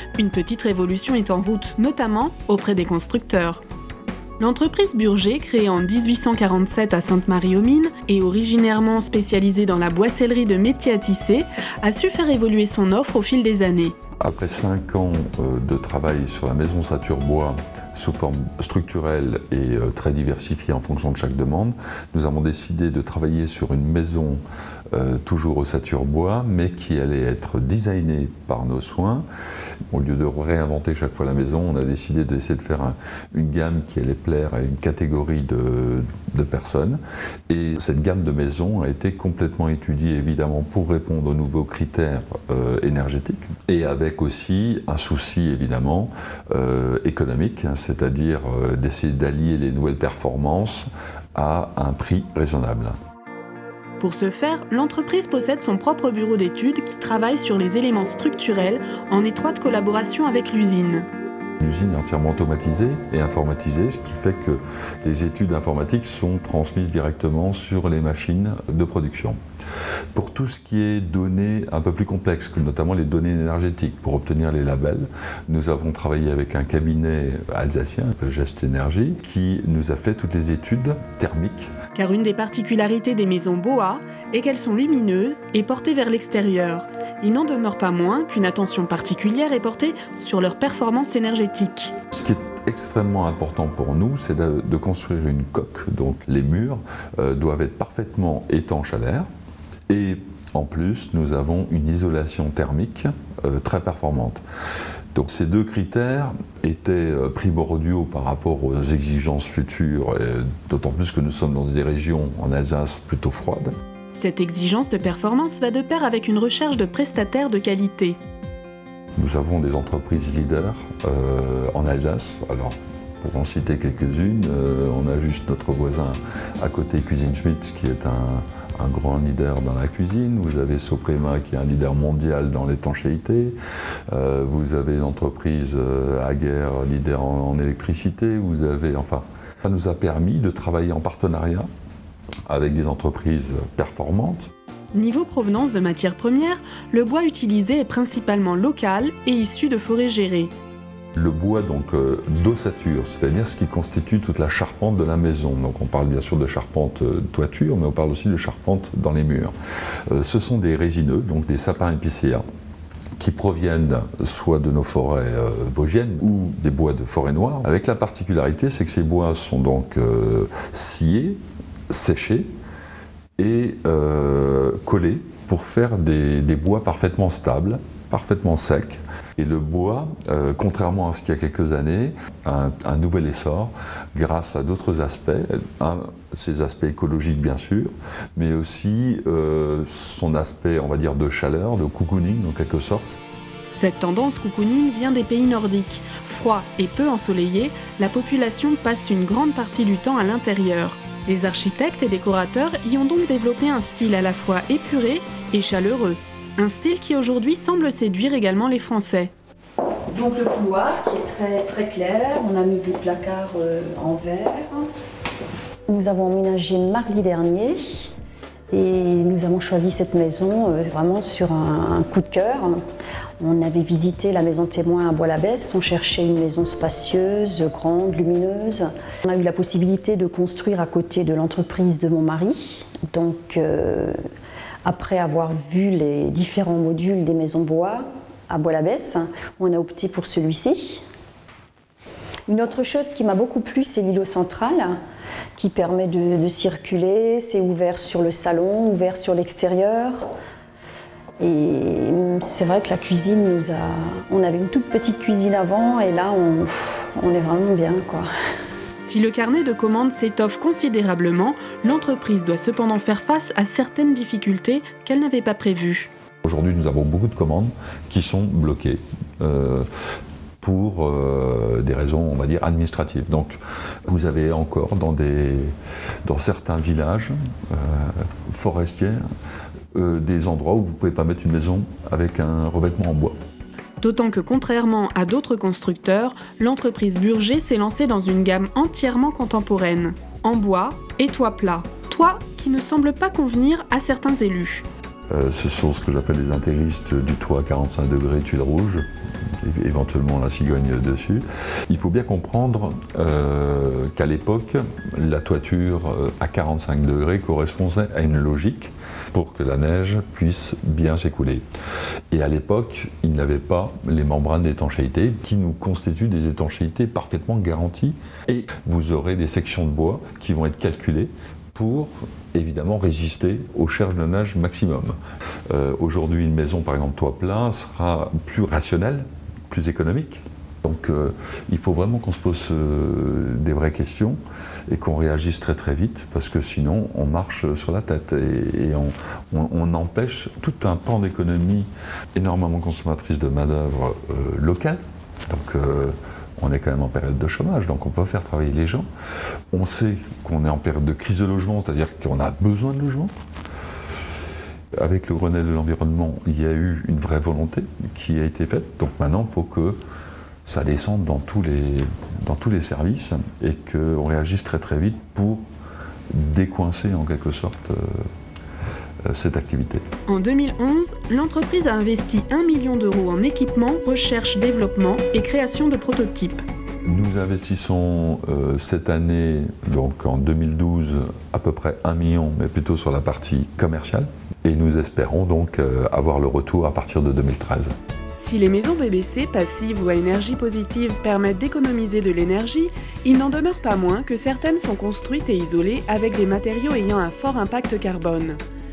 Une petite révolution est en route, notamment auprès des constructeurs. L'entreprise Burger, créée en 1847 à Sainte-Marie-aux-Mines et originairement spécialisée dans la boissellerie de métiers à tisser, a su faire évoluer son offre au fil des années. Après cinq ans euh, de travail sur la maison Saturbois sous forme structurelle et euh, très diversifiée en fonction de chaque demande, nous avons décidé de travailler sur une maison euh, toujours au Saturbois, mais qui allait être designée par nos soins. Au lieu de réinventer chaque fois la maison, on a décidé d'essayer de faire une gamme qui allait plaire à une catégorie de, personnes. Et cette gamme de maisons a été complètement étudiée évidemment pour répondre aux nouveaux critères énergétiques et avec aussi un souci évidemment euh, économique, hein, c'est-à-dire euh, d'essayer d'allier les nouvelles performances à un prix raisonnable. Pour ce faire, l'entreprise possède son propre bureau d'études qui travaille sur les éléments structurels en étroite collaboration avec l'usine. L'usine entièrement automatisée et informatisée, ce qui fait que les études informatiques sont transmises directement sur les machines de production. Pour tout ce qui est données un peu plus complexes, notamment les données énergétiques, pour obtenir les labels, nous avons travaillé avec un cabinet alsacien, Geste Énergie, qui nous a fait toutes les études thermiques. Car une des particularités des maisons Boa est qu'elles sont lumineuses et portées vers l'extérieur. Il n'en demeure pas moins qu'une attention particulière est portée sur leur performance énergétique. Ce qui est extrêmement important pour nous, c'est de, construire une coque. Donc les murs euh, doivent être parfaitement étanches à l'air. Et en plus, nous avons une isolation thermique euh, très performante. Donc ces deux critères étaient euh, primordiaux par rapport aux exigences futures, d'autant plus que nous sommes dans des régions en Alsace plutôt froides. Cette exigence de performance va de pair avec une recherche de prestataires de qualité. Nous avons des entreprises leaders euh, en Alsace. Alors, pour en citer quelques-unes, euh, on a juste notre voisin à côté, Cuisine Schmitz, qui est un, grand leader dans la cuisine. Vous avez Soprema, qui est un leader mondial dans l'étanchéité. Euh, vous avez l'entreprise Aguerre, leader en, en électricité. Vous avez, enfin, ça nous a permis de travailler en partenariat avec des entreprises performantes. Niveau provenance de matières premières, le bois utilisé est principalement local et issu de forêts gérées. Le bois donc euh, d'ossature, c'est-à-dire ce qui constitue toute la charpente de la maison. Donc on parle bien sûr de charpente euh, toiture, mais on parle aussi de charpente dans les murs. Euh, ce sont des résineux, donc des sapins épicéas qui proviennent soit de nos forêts vosgiennes ou des bois de forêt noire, avec la particularité c'est que ces bois sont donc sciés séchés et euh, collés pour faire des, bois parfaitement stables, parfaitement secs. Et le bois, euh, contrairement à ce qu'il y a quelques années, a un, nouvel essor grâce à d'autres aspects. Ses aspects écologiques bien sûr, mais aussi euh, son aspect, on va dire, de chaleur, de cocooning en quelque sorte. Cette tendance cocooning vient des pays nordiques. Froid et peu ensoleillé, la population passe une grande partie du temps à l'intérieur. Les architectes et décorateurs y ont donc développé un style à la fois épuré et chaleureux. Un style qui aujourd'hui semble séduire également les Français. Donc le couloir qui est très, très clair, on a mis des placards euh, en verre. Nous avons emménagé mardi dernier et nous avons choisi cette maison euh, vraiment sur un coup de cœur. On avait visité la maison témoin à Bois-l'Abbesse, on cherchait une maison spacieuse, grande, lumineuse. On a eu la possibilité de construire à côté de l'entreprise de mon mari. Donc, euh, après avoir vu les différents modules des maisons bois à Bois-l'Abbesse, on a opté pour celui-ci. Une autre chose qui m'a beaucoup plu, c'est l'îlot central qui permet de, de circuler. C'est ouvert sur le salon, ouvert sur l'extérieur. Et c'est vrai que la cuisine nous a. On avait une toute petite cuisine avant et là on, on est vraiment bien quoi. Si le carnet de commandes s'étoffe considérablement, l'entreprise doit cependant faire face à certaines difficultés qu'elle n'avait pas prévues. Aujourd'hui, nous avons beaucoup de commandes qui sont bloquées. Euh, pour euh, des raisons, on va dire, administratives. Donc, vous avez encore dans, des, dans certains villages euh, forestiers euh, des endroits où vous ne pouvez pas mettre une maison avec un revêtement en bois. D'autant que contrairement à d'autres constructeurs, l'entreprise Burger s'est lancée dans une gamme entièrement contemporaine, en bois et toit plat. Toit qui ne semble pas convenir à certains élus. ce sont ce que j'appelle les intégristes du toit 45 degrés tuile rouge éventuellement la cigogne dessus. Il faut bien comprendre euh, qu'à l'époque, la toiture euh, à 45 degrés correspondait à une logique pour que la neige puisse bien s'écouler. Et à l'époque, il n'avait pas les membranes d'étanchéité qui nous constituent des étanchéités parfaitement garanties. Et vous aurez des sections de bois qui vont être calculées pour évidemment résister aux charges de neige maximum. Euh, aujourd'hui, une maison, par exemple, toit plein, sera plus rationnelle plus économique. Donc euh, il faut vraiment qu'on se pose euh, des vraies questions et qu'on réagisse très très vite parce que sinon on marche sur la tête et, on, empêche tout un pan d'économie énormément consommatrice de main-d'œuvre euh, locale. Donc on est quand même en période de chômage, donc on peut faire travailler les gens. On sait qu'on est en période de crise de logement, c'est-à-dire qu'on a besoin de logement. Avec le Grenelle de l'environnement, il y a eu une vraie volonté qui a été faite. Donc maintenant, il faut que ça descende dans tous les, dans tous les services et qu'on réagisse très très vite pour décoincer en quelque sorte euh, cette activité. En 2011, l'entreprise a investi 1 million d'euros en équipement, recherche, développement et création de prototypes. Nous investissons euh, cette année, donc en 2012, à peu près 1 million, mais plutôt sur la partie commerciale. Et nous espérons donc euh, avoir le retour à partir de 2013. Si les maisons BBC passives ou à énergie positive permettent d'économiser de l'énergie, il n'en demeure pas moins que certaines sont construites et isolées avec des matériaux ayant un fort impact carbone.